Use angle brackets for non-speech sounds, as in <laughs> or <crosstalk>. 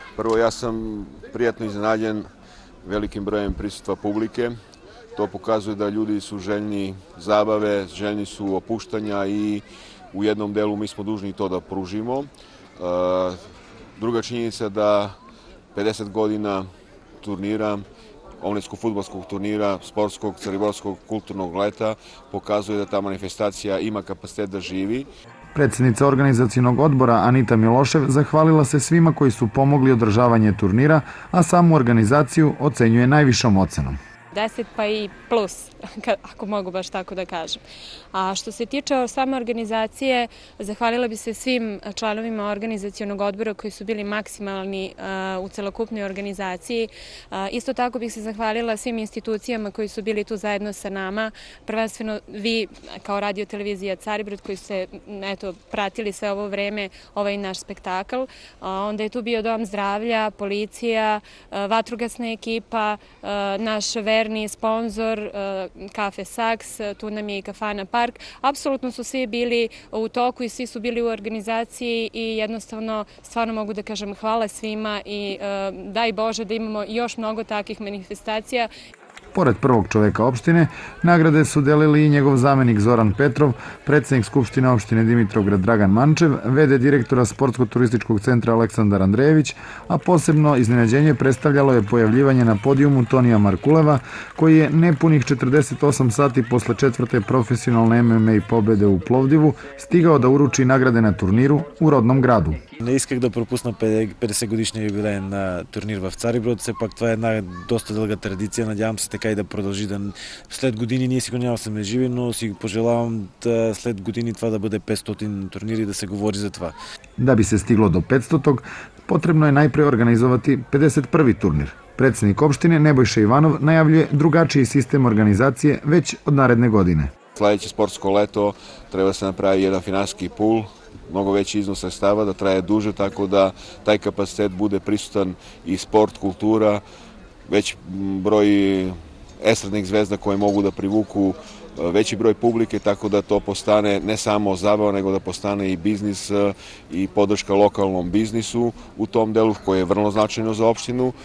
Prvo, ja sam prijatno iznenađen velikim brojem prisustva publike. To pokazuje da ljudi su željni zabave, željni su opuštanja i u jednom delu mi smo dužni to da pružimo. E, druga činjenica da 50 godina turnira, omlinskog futbolskog turnira, sportskog, cariborskog, kulturnog leta, pokazuje da ta manifestacija ima kapacitet da živi. Predsednica organizacijnog odbora Anita Milošev zahvalila se svima koji su pomogli održavanje turnira, a samu organizaciju ocenjuje najvišom ocenom. 10 pa i plus, <laughs> ako mogu baš tako da kažem. A što se tiče same organizacije, zahvalila bi se svim članovima organizacijonog odbora koji su bili maksimalni u celokupnoj organizaciji. Isto tako bih se zahvalila svim institucijama koji su bili tu zajedno sa nama, prvenstveno vi kao radio televizija Caribrod koji ste eto, pratili sve ovo vreme ovaj naš spektakl. Onda je tu bio Dom zdravlja, policija, vatrugasna ekipa, naš ver verni sponsor Kafe Saks, tu nam je i Kafana Park. Apsolutno su svi bili u toku i svi su bili u organizaciji i jednostavno stvarno mogu da kažem hvala svima i e, daj Bože da imamo još mnogo takih manifestacija. Pored prvog čoveka opštine, nagrade su delili i njegov zamenik Zoran Petrov, predsednik Skupštine opštine Dimitrovgrad Dragan Mančev, vede direktora Sportsko-turističkog centra Aleksandar Andrejević, a posebno iznenađenje predstavljalo je pojavljivanje na podijumu Tonija Markuleva, koji je nepunih 48 sati posle četvrte profesionalne MMA pobede u Plovdivu stigao da uruči nagrade na turniru u rodnom gradu. Не исках да пропусна 50 годишния юбилеен на турнир в Цариброд. Все пак това е една доста дълга традиция. Надявам се така и да продължи. Да... След години ние сигурно няма сме живи, но си пожелавам да след години това да бъде 500 турнир и да се говори за това. Da bi se stiglo do 500. potrebno je najpre organizovati 51. turnir. Predsednik opštine Nebojša Ivanov najavljuje drugačiji sistem organizacije već od naredne godine. Sledeće sportsko leto treba se napravi jedan finansijski pool mnogo veći iznos sredstava, da traje duže, tako da taj kapacitet bude prisutan i sport, kultura, već broj estradnih zvezda koje mogu da privuku e, veći broj publike, tako da to postane ne samo zabava, nego da postane i biznis e, i podrška lokalnom biznisu u tom delu koje je vrlo značajno za opštinu.